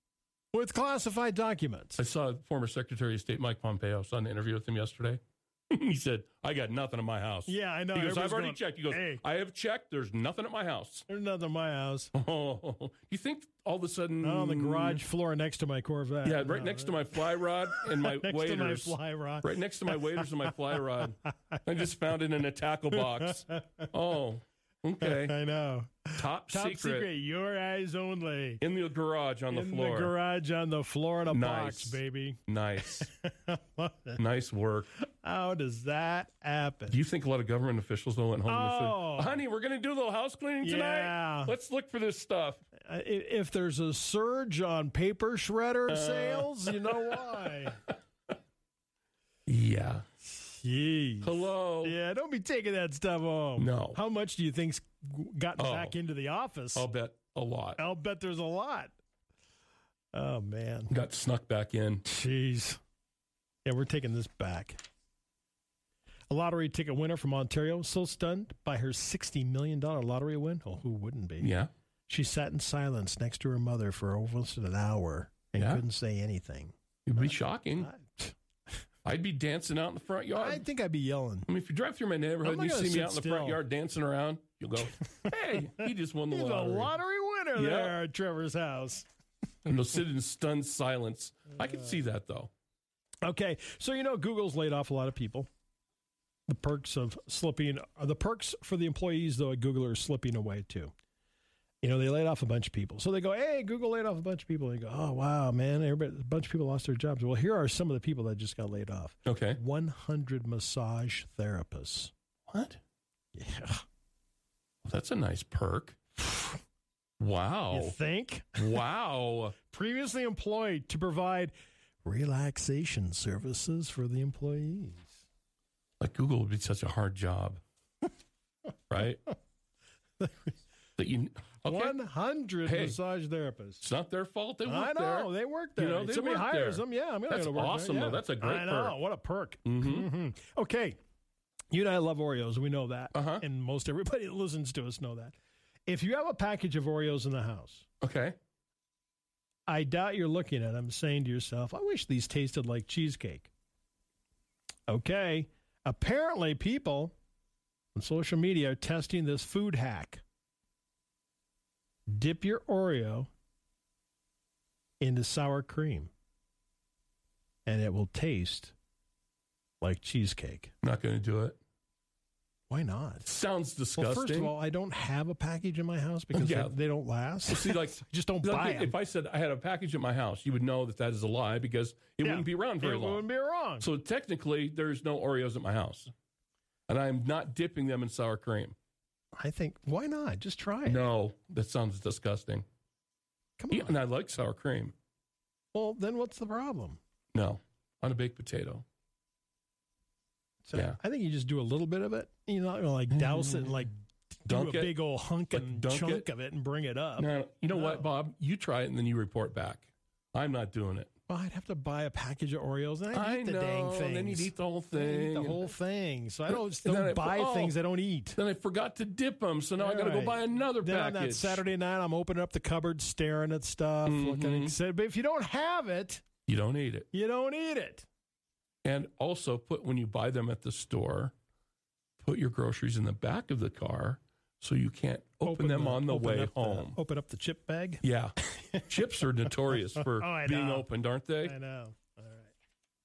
with classified documents? I saw former Secretary of State Mike Pompeo. I saw an interview with him yesterday. he said, "I got nothing at my house." Yeah, I know. He goes, Everybody's "I've already going, checked." He goes, "Hey." "I have checked. There's nothing at my house." There's nothing in my house. Oh, you think all of a sudden? Not on Oh, the garage floor next to my Corvette. Yeah, right next to my fly rod and my next waders. to my fly rod. Right next to my waders and my fly rod. I just found it in a tackle box. Oh, Okay. I know. Top, Top secret. your eyes only. In the garage on the in the floor. garage on the floor in a box, Nice. baby. nice. Love it. nice work. How does that happen? Do you think a lot of government officials though went home Oh. and said, "Honey, we're going to do a little house cleaning tonight. Yeah. Let's look for this stuff." Uh, i- if there's a surge on paper shredder Uh, sales, you know why. Yeah. Jeez. Hello. Yeah, don't be taking that stuff home. No. How much do you think's gotten Oh. back into the office? I'll bet a lot I'll bet there's a lot. Oh man. got snuck back in. Jeez. Yeah, we're taking this back. A lottery ticket winner from Ontario, so stunned by her $60 million lottery win. Oh, who wouldn't be? Yeah. She sat in silence next to her mother for almost an hour and Yeah. couldn't say anything. It'd be shocking. I, I'd be dancing out in the front yard. I think I'd be yelling. I mean, if you drive through my I'm neighborhood not and you gonna see sit me out in the still. front yard dancing around, you'll go, "Hey, he just won the There's a lottery." lottery winner Yeah. there at Trevor's house. And they'll sit in stunned silence. I can see that though. Okay, so you know Google's laid off a lot of people. The perks of slipping, uh, the perks for the employees though at Google are slipping away too. You know they laid off a bunch of people, so they go, "Hey, Google laid off a bunch of people." And you go, "Oh wow, man! Everybody, a bunch of people lost their jobs." Well, here are some of the people that just got laid off: Okay. 100 massage therapists. What? Yeah, Well, that's a nice perk. you Wow. think? wow. Previously employed to provide relaxation services for the employees. Like Google would be such a hard job, right? that you okay. 100 Hey. massage therapists. It's not their fault. They I work there. know they work there. You know, they Somebody work hires there. them. Yeah, I'm gonna That's go to work awesome, there. though. Yeah. That's a great I know perk. what a perk. Mhm. Mhm. Okay, you and I love Oreos. We know that, Uh-huh. and most everybody that listens to us know that. If you have a package of Oreos in the house, Okay. I doubt you're looking at them saying to yourself, "I wish these tasted like cheesecake." Okay, apparently people on social media are testing this food hack. Dip your Oreo into sour cream, and it will taste like cheesecake. Not going to do it. Why not? Sounds disgusting. Well, first of all, I don't have a package in my house because Yeah. they, they don't last. Well, see, like- I just don't Like, buy if them. I said I had a package at my house, you would know that that is a lie because it Yeah. wouldn't be around very it long. wouldn't be wrong. So technically, there's no Oreos at my house, and I'm not dipping them in sour cream. I think why not? Just try it. No, that sounds disgusting. Come on. Yeah, and I like sour cream. Well, then what's the problem? No, on a baked potato. So Yeah. I think you just do a little bit of it. You're not gonna like douse it and like Dunk do a it? big old hunk Like, and dunk chunk it? of it and bring it up. No, you know No. what, Bob? You try it and then you report back. I'm not doing it. Well, I'd have to buy a package of Oreos and I'd I eat the know. dang things. and then you eat the whole I'd thing. eat the and- whole thing. So I don't just And then don't buy I- oh. things I don't eat. Then I forgot to dip them, so now I got to Right. go buy another Then on package. that Saturday night, I'm opening up the cupboard, staring at stuff, looking Mhm. excited. But if you don't have it, You don't eat it. you don't eat it. And also put when you buy them at the store, put your groceries in the back of the car so you can't open, them the- Oh. on the open way up home. open up the chip bag. Yeah. Chips are notorious for Oh, I being know. opened, aren't they? I know. All right.